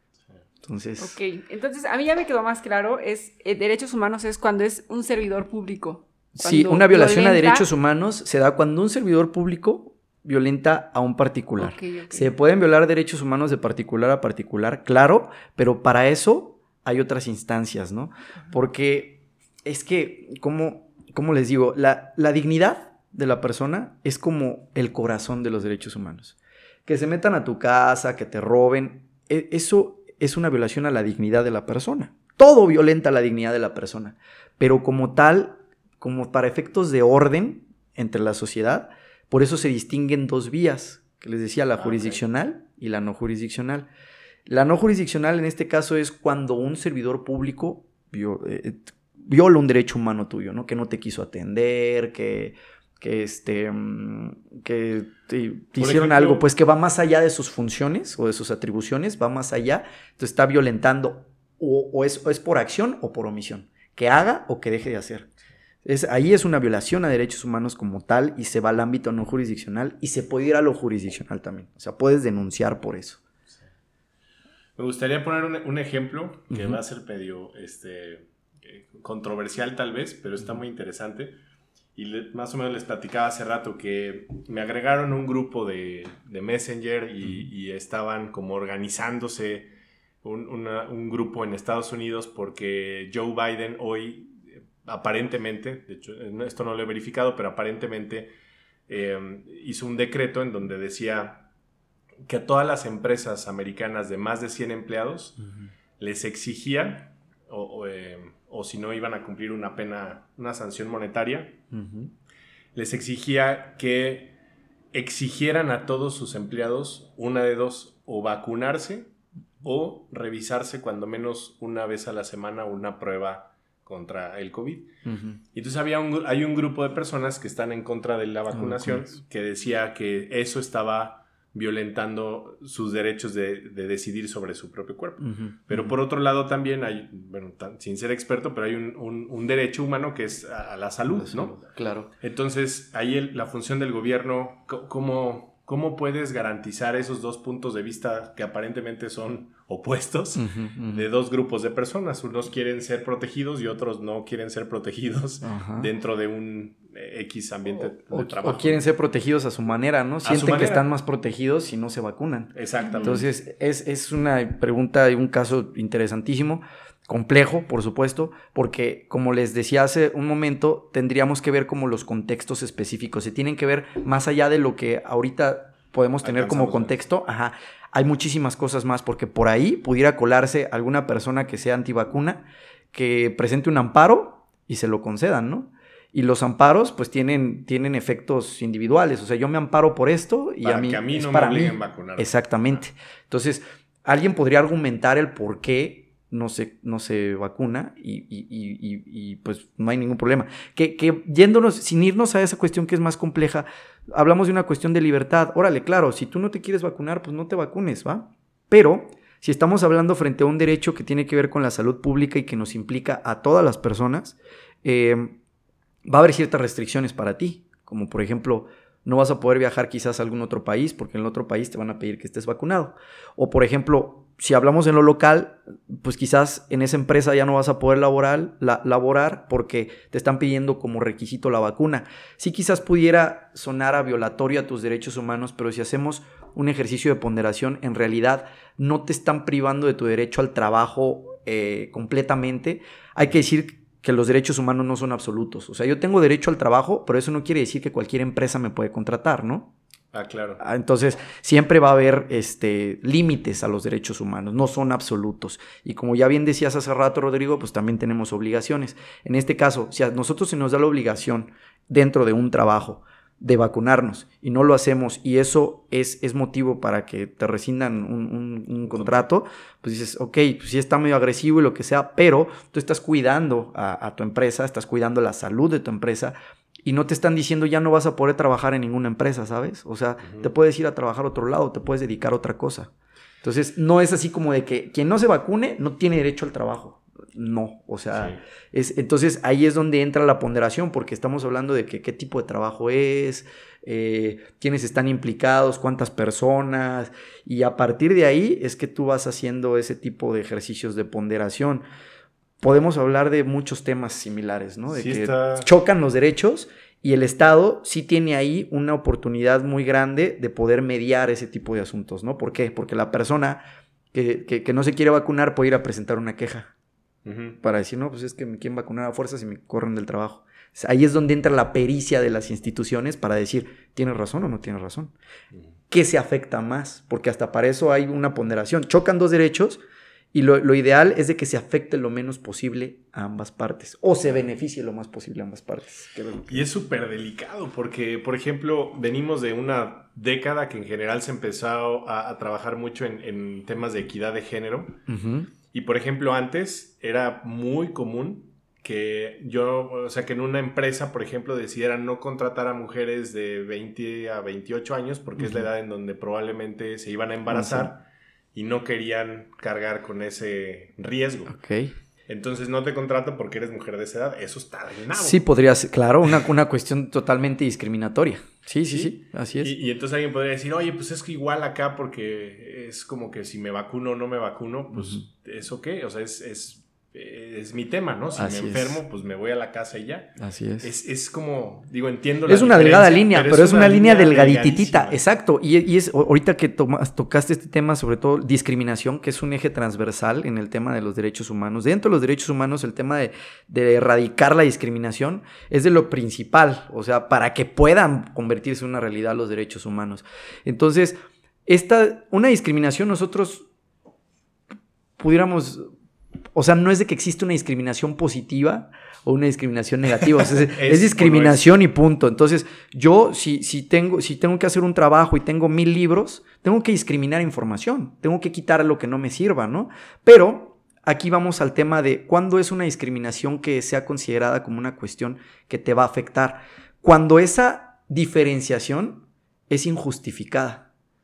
Entonces. Ok, entonces a mí ya me quedó más claro, es eh, derechos humanos es cuando es un servidor público. Sí, una violación a derechos humanos se da cuando un servidor público violenta a un particular. Se pueden violar derechos humanos de particular a particular, claro, pero para eso hay otras instancias, ¿no? Porque es que, como, como les digo, la, la dignidad de la persona es como el corazón de los derechos humanos. Que se metan a tu casa, que te roben, e, eso es una violación a la dignidad de la persona. Todo violenta la dignidad de la persona. Pero como tal, como para efectos de orden entre la sociedad, por eso se distinguen dos vías, que les decía, la jurisdiccional y la no jurisdiccional. La no jurisdiccional en este caso es cuando un servidor público eh, viola un derecho humano tuyo, ¿no? Que no te quiso atender, que que este mm, que hicieron algo pues que va más allá de sus funciones o de sus atribuciones, va más allá, entonces está violentando o, es, es, por acción o por omisión, que haga o que deje de hacer. Es, ahí es una violación a derechos humanos como tal y se va al ámbito no jurisdiccional y se puede ir a lo jurisdiccional también, o sea, puedes denunciar por eso. Me gustaría poner un, ejemplo que va a ser medio este, eh, controversial tal vez, pero está muy interesante. Y más o menos les platicaba hace rato que me agregaron un grupo de, de Messenger y, estaban como organizándose un, un, grupo en Estados Unidos porque Joe Biden hoy aparentemente, de hecho esto no lo he verificado, pero aparentemente eh, hizo un decreto en donde decía que a todas las empresas americanas de más de 100 empleados les exigía, eh, o, si no iban a cumplir una pena, una sanción monetaria, les exigía que exigieran a todos sus empleados una de dos, o vacunarse o revisarse cuando menos una vez a la semana una prueba contra el COVID. Y entonces había un, hay un grupo de personas que están en contra de la vacunación que decía que eso estaba violentando sus derechos de, decidir sobre su propio cuerpo. Pero por otro lado también hay, bueno, sin ser experto, pero hay un, derecho humano que es a, la salud, ¿no? Claro. Entonces, ahí la función del gobierno, ¿cómo, ¿cómo puedes garantizar esos dos puntos de vista que aparentemente son opuestos de dos grupos de personas? Unos quieren ser protegidos y otros no quieren ser protegidos dentro de un X ambiente de trabajo. O quieren ser protegidos a su manera, ¿no? Sienten que están más protegidos si no se vacunan. Exactamente. Entonces, es, es una pregunta y un caso interesantísimo, complejo, por supuesto, porque como les decía hace un momento, tendríamos que ver como los contextos específicos. Se tienen que ver más allá de lo que ahorita podemos tener como contexto. Ajá. Hay muchísimas cosas más, porque por ahí pudiera colarse alguna persona que sea antivacuna, que presente un amparo y se lo concedan, ¿no? Y los amparos, pues tienen, tienen efectos individuales. O sea, yo me amparo por esto y a mí. Que a mí no me obliguen a vacunar. Exactamente. Entonces, alguien podría argumentar el por qué no se, no se vacuna y, pues no hay ningún problema. Que, que yéndonos, sin irnos a esa cuestión que es más compleja, hablamos de una cuestión de libertad. Órale, claro, si tú no te quieres vacunar, pues no te vacunes, ¿va? Pero si estamos hablando frente a un derecho que tiene que ver con la salud pública y que nos implica a todas las personas, eh, va a haber ciertas restricciones para ti, como por ejemplo, no vas a poder viajar quizás a algún otro país porque en el otro país te van a pedir que estés vacunado. O por ejemplo, si hablamos en lo local, pues quizás en esa empresa ya no vas a poder laborar, laborar porque te están pidiendo como requisito la vacuna. Sí quizás pudiera sonar a violatorio a tus derechos humanos, pero si hacemos un ejercicio de ponderación, en realidad no te están privando de tu derecho al trabajo eh, completamente. Hay que decir que los derechos humanos no son absolutos. O sea, yo tengo derecho al trabajo, pero eso no quiere decir que cualquier empresa me puede contratar, ¿no? Ah, claro. Ah, entonces, siempre va a haber este, límites a los derechos humanos, no son absolutos. Y como ya bien decías hace rato, Rodrigo, pues también tenemos obligaciones. En este caso, si a nosotros se nos da la obligación dentro de un trabajo de vacunarnos y no lo hacemos y eso es, es motivo para que te rescindan un, contrato, pues dices, ok, pues sí está medio agresivo y lo que sea, pero tú estás cuidando a, tu empresa, estás cuidando la salud de tu empresa y no te están diciendo ya no vas a poder trabajar en ninguna empresa, ¿sabes? O sea, te puedes ir a trabajar a otro lado, te puedes dedicar a otra cosa. Entonces, no es así como de que quien no se vacune no tiene derecho al trabajo no. O sea, es, entonces ahí es donde entra la ponderación, porque estamos hablando de que, qué tipo de trabajo es, eh, quiénes están implicados, cuántas personas, y a partir de ahí es que tú vas haciendo ese tipo de ejercicios de ponderación. Podemos hablar de muchos temas similares, ¿no? De que chocan los derechos y el Estado sí tiene ahí una oportunidad muy grande de poder mediar ese tipo de asuntos, ¿no? ¿Por qué? Porque la persona que, que no se quiere vacunar puede ir a presentar una queja para decir, no, pues es que me quieren vacunar a fuerzas y me corren del trabajo. Ahí es donde entra la pericia de las instituciones para decir, ¿tienes razón o no tienes razón? ¿Qué se afecta más? Porque hasta para eso hay una ponderación. Chocan dos derechos y lo, ideal es de que se afecte lo menos posible a ambas partes o se beneficie lo más posible a ambas partes. Y es súper delicado porque, por ejemplo, venimos de una década que en general se empezó a, trabajar mucho en, temas de equidad de género. Y por ejemplo, antes era muy común que yo, o sea, que en una empresa, por ejemplo, decidieran no contratar a mujeres de 20 a 28 años porque es la edad en donde probablemente se iban a embarazar y no querían cargar con ese riesgo. Entonces no te contrato porque eres mujer de esa edad. Eso está nabo. Sí, podría ser, claro, una, una cuestión totalmente discriminatoria. Sí, sí, sí, así es. Y, y, entonces alguien podría decir, oye, pues es que igual acá porque es como que si me vacuno o no me vacuno, pues eso qué, o sea, es, es es mi tema, ¿no? Si me enfermo, pues me voy a la casa y ya. Así es. Es, es como, digo, entiendo. Es una delgada línea, pero, es, una, línea, delgaditita, exacto. Y, y, es ahorita que tocaste este tema, sobre todo discriminación, que es un eje transversal en el tema de los derechos humanos. Dentro de los derechos humanos, el tema de, de erradicar la discriminación es de lo principal, o sea, para que puedan convertirse en una realidad los derechos humanos. Entonces, esta, una discriminación nosotros pudiéramos o sea, no es de que existe una discriminación positiva o una discriminación negativa. es, discriminación y punto. Entonces, yo si, si, tengo, si tengo que hacer un trabajo y tengo mil libros, tengo que discriminar información. Tengo que quitar lo que no me sirva, ¿no? Pero aquí vamos al tema de cuándo es una discriminación que sea considerada como una cuestión que te va a afectar. Cuando esa diferenciación es injustificada.